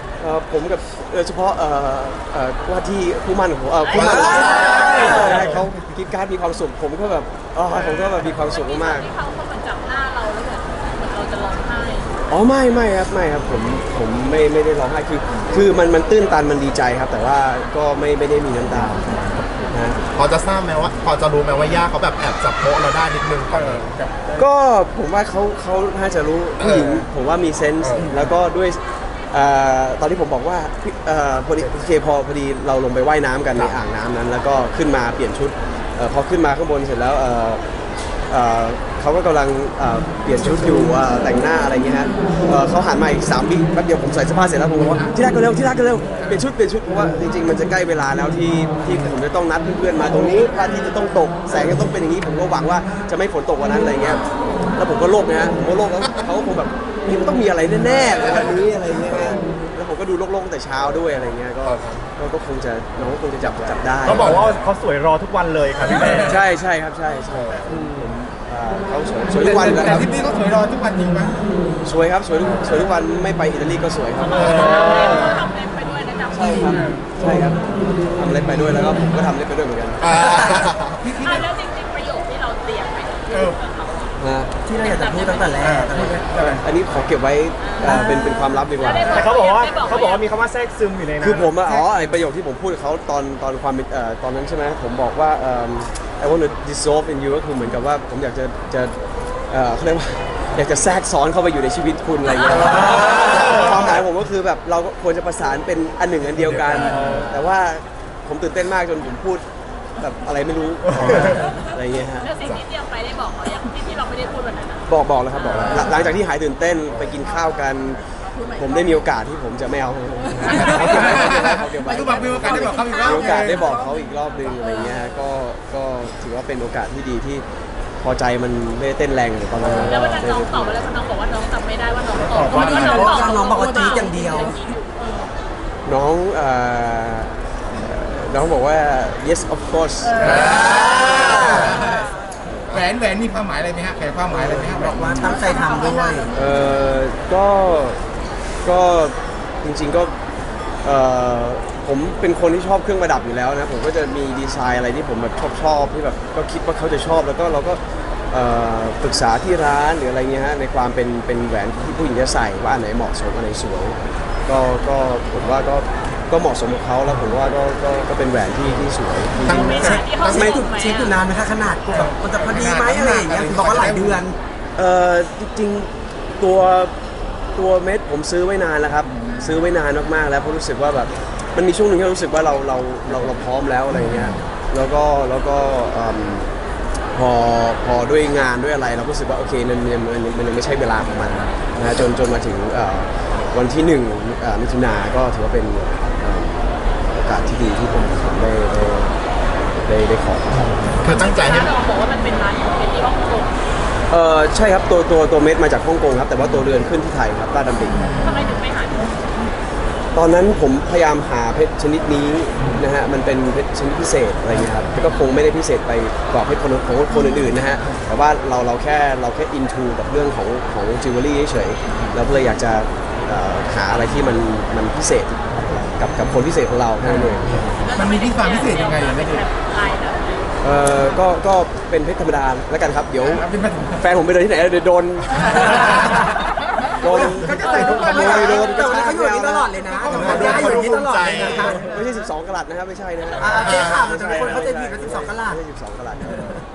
เอ่อผมกับเอ่อเฉพาะเอ่อเอ่อว่าที่ผู้มั่นของผมเอ่อผู้มั่นของผมใช่คเขากรีดกรารมีความสุขผมก็แบบอ๋อผมก็แบบมีความสุขมากที่เขาเขาเหมือน อ๋อไม่ไม่ครับไม่ครับผมผมไม่ไม่ได้ร้องไห้คือคือมันมันตื้นตันมันดีใจครับ แต่ว่าก็ไม่ไม่ได้มีน้ำตานะ พอจะทราบไหมว่า พอจะรู้ไหมว่าย่าเขาแบบแอบจับโป๊ะเราได้นิดนึงตอนนี้ก็ผมว่าเขาเขาน่าจะรู้ผู้หญิงผมว่ามีเซนส์เออ แล้วก็ด้วยเอ่อตอนที่ผมบอกว่าพี่เอ่อพอดีโอเคพอพอดีเราลงไปว่ายน้ำกันในอ่างน้ำนั้น แล้วก็ขึ้นมาเปลี่ยนชุดเอ่อพอขึ้นมาข้างบนเสร็จแล้วเอ่อเอ่อ เขาก็กำลังเอ่อเปลี่ยนชุดอยู่เอ่อแต่งหน้าอะไรเงี้ยฮะเอ่อเขาหันมาอีกสามวิแป๊บเดียวผมใส่เสื้อผ้าเสร็จแล้วผมบอกว่าที่รักกันเร็วที่รักกันเร็วเปลี่ยนชุดเปลี่ยนชุดเพราะว่าจริงๆมันจะใกล้เวลาแล้วที่ที่ผมจะต้องนัดเพื่อนๆมาตรงนี้พระอาทิตย์จะต้องตกแสงจะต้องเป็นอย่างนี้ ผมก็หวังว่าจะไม่ฝนตกวันนั้นอะไรเงี้ยแล้วผมก็โลกนะฮะผมก็โลกแล้วเขาก็คงแบบนี่มันต้องมีอะไรแน่ๆเลยวันนี้อะไรเงี้ยฮะแล้วผมก็ดูโลกๆตั้งแต่เช้าด้วยอะไรเงี้ยก็ก็ก็คงจะน้องก็คงจะจับจับได้ เขาบอกว่าเขาสวยรอทุกวันเลยค่ะพี่แบร์ใช่ใช่ครับใช่ใช่อืมอ่า เขาสวยสวยทุกวันอยู่แล้วแต่ครับทริปนี้ก็สวยรอทุกวันจริงไหมสวยครับสวยทุกสวยทุกวันไม่ไปอิตาลีก็สวยครับเขาทำเล่นไปด้วยนะจ๊ะใช่ครับใช่ครับทำเล็บไปด้วยแล้วก็ผมก็ทำเล็บไปด้วยเหมือนกันอ่าอะแล้วจริงๆประโยคที่เราเตรียมไปเออฮะที่เราอยากจะพูดตั้งแต่แรเออกพูดเลยอะไรอันนี้ขอเก็บไว้เอ่อเป็นเป็นความลับดีกว่า แต่เขาบอกว่าเขาบอกว่ามีคำว่าแทรกซึมอยู่ในนั้นคือผมอะอ๋อไอประโยคที่ผมพูดกับเขาตอนตอนความเป็นเอ่อตอนนั้นใช่ไหมผมบอกว่าเอิ่ม I want to dissolve in you ก็คือเหมือนกับว่าผมอยากจะจะเอ่อเขาเรียกว่า อยากจะแทรกซ้อนเข้าไปอยู่ในชีวิตคุณอะไรอย่างเงี้ยความหมายผมก็คือแบบเราก็ควรจะประสานเป็นอันหนึ่งอันเดียวกัน แต่ว่าผมตื่นเต้นมากจนผมพูดแบบอะไรไม่รู้อะไรอย่างเงี้ยฮะ แล้วสิ่งที่เตรียมไปได้บอกเขาอย่างที่ที่เราไม่ได้พูดวันนั้นนะบอกบอกแล้วครับบอกแล้วหลังหลังจากที่หายตื่นเต้นไปกินข้าวกัน ผมได้มีโอกาสที่ผมจะไม่เอาเอาเก็บไว้เอาเก็บไว้ไม่เอาเก็บไว้รู้แบบมีโอกาสได้บอกเขาอีกรอบมีโอกาสได้บอกเขาอีกรอบนึงอะไรเงี้ยก็ก็ถือว่าเป็นโอกาสที่ดีที่พอใจมันไม่ได้เต้นแรงหรือตอนนั้นแล้ววันนั้นน้องตอบมาแล้วน้องบอกว่าน้องจำไม่ได้ว่าน้องตอบว่าว่าน้องตอบน้องบอกว่าจี๊ดอย่างเดียว น้องเอ่อน้องบอกว่า yes of course แหวนแหวนมีความหมายอะไรไหมฮะแขกความหมายอะไรไหมฮะบอกว่าตั้งใจทำด้วย เอ่อก็ ก็จริงๆก็เอ่อผมเป็นคนที่ชอบเครื่องประดับอยู่แล้วนะผมก็จะมีดีไซน์อะไรที่ผมแบบชอบชอบที่แบบก็คิดว่าเขาจะชอบแล้วก็เราก็เอ่อปรึกษาที่ร้านหรืออะไรเงี้ยฮะในความเป็นเป็นแหวนที่ผู้หญิงจะใส่ว่าอันไหนเหมาะสมอันไหนสวยก็ก็ผมว่าก็ก็เหมาะสมกับเขาแล้วผมว่าก็ก็ก็เป็นแหวนที่ที่สวยจริงๆไม่หาที่ห้องไม่ไม่ถูถูกกไหมเช็คอยู่นานไหมคะขนาดแบบมันจะพอดีไหมอะไรอย่างเงี้ยบอกว่าหลายเดือน เอ่อจริงๆตัว ตัวเม็ดผมซื้อไว้นานแล้วครับ ซื้อไว้นานมากๆแล้วเพราะรู้สึกว่าแบบมันมีช่วงหนึ่งที่รู้สึกว่าเราเราเราเราพร้อมแล้วอะไรเงี้ยแล้วก็แล้วก็อืมพอพอด้วยงานด้วยอะไร เราก็รู้สึกว่าโอเคมันมันมันมันยังไม่ใช่เวลาของมันนะฮะจนจนมาถึงเอ่อวันที่หนึ่งเอ่อมิถุนาก็ถือว่าเป็นเอ่อโอกาสที่ดีที่ผมได้ได้ได้ได้ขอเขาคือตั้งใจให้ ถ้าเราบอกว่ามันเป็นร้านของเป็นที่ห้องกง เออใช่ครับตัวตัวตัวเม็ดมาจากฮ่องกงครับแต่ว่าตัวเรือนขึ้นที่ไทยครับลาดดำริทำไมถึงไม่หาที่ตอนนั้นผมพยายามหาเพชรชนิดนี้นะฮะมันเป็นเพชรชนิดพิเศษอะไรเงี้ยครับก็คงไม่ได้พิเศษไปกว่าเพชรคนของคนอื่นๆนะฮะแต่ว่าเราเราแค่เราแค่อินทูกับเรื่องของของจิวเวลรี่เฉยๆเราก็เลยอยากจะเอ่อหาอะไรที่มันมันพิเศษกับกับคนพิเศษของเราแค่นั้นเอง มันมีที่ความพิเศษยังไงอะไม่ได้ลายแบบเออก็ก็เป็นเพชรธรรมดาแล้วกันครับ เดี๋ยวเอาเป็นมาถึงแฟนผมไปเดินที่ไหนเดี๋ยวโดนโดนเขาจะใส่ทุกวันโดเลยนโดนกแต่ระวันชานี้กเขาอยู่อย่างนี้ตลอดเลยนะแต่ว่าย้ายอยู่อย่างนี้ตลอดเลยนะคะไม่ใช่ 12กะรัตนะครับไม่ใช่นะฮะอ่าเจ๊ข่าวมันจะมีคนเข้าใจผิดว่า12กะรัตไม่ใช่12กะรัตครับ